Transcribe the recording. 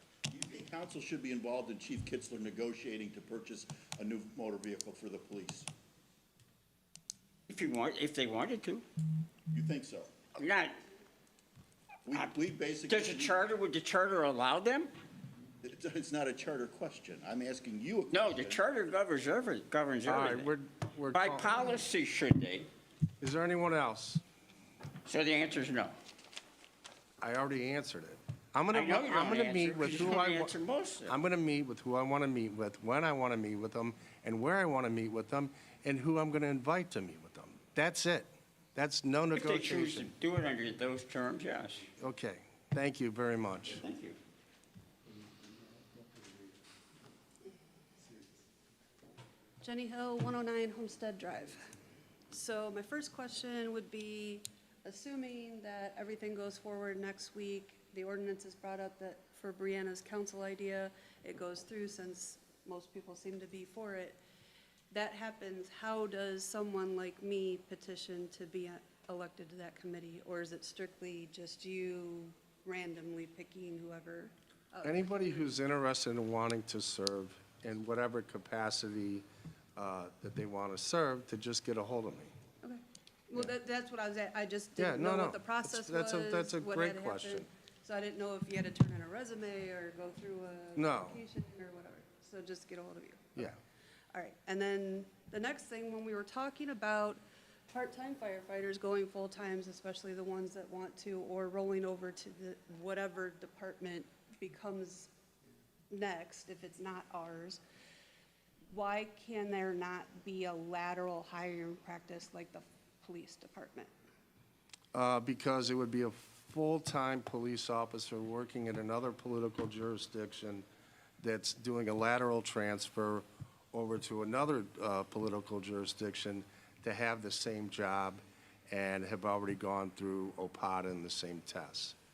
You think Council should be involved in Chief Kitzler negotiating to purchase a new motor vehicle for the police. If you want, if they wanted to. You think so? You're not, We, we basically. does the charter, would the charter allow them? It's, it's not a charter question. I'm asking you a No, question. the charter governs every, governs All right, everything. we're- we're By talking- policy, should they? Is there anyone else? So the answer is no. I already answered it. I'm I gonna, know you I'm don't gonna answer, meet 'cause with you who don't I, answer wa- most of it. I'm gonna meet with who I wanna meet with, when I wanna meet with them, and where I wanna meet with them, and who I'm gonna invite to meet with them. That's it. That's no If they choose to negotiation. do it under those terms, yes. Okay, thank you very much. Thank you. Jenny Hill, 109 Homestead Drive. So my first question would be, assuming that everything goes forward next week, the ordinance is brought up that for Brianna's council idea, it goes through since most people seem to be for it. That happens, how does someone like me petition to be e-, elected to that committee? Or is it strictly just you randomly picking whoever? up? Anybody who's interested in wanting to serve in whatever capacity uh, that they want to serve, to just get a hold of me. Okay. Well, that, that's what I was at, I just Yeah, didn't no, know no. what the process was, That's- that's a- that's a what great had question. happened. So I didn't know if you had to turn in a resume or go through a No. application or whatever. So just get a hold of you. Yeah. All right, and then the next thing, when we were talking about part-time firefighters going full-times, especially the ones that want to, or rolling over to the, whatever department becomes next, if it's not ours, why can there not be a lateral hiring practice like the police department? Uh, Because it would be a full-time police officer working in another political jurisdiction that's doing a lateral transfer over to another uh, political jurisdiction to have the same job and have already gone through OPAD and the same tests.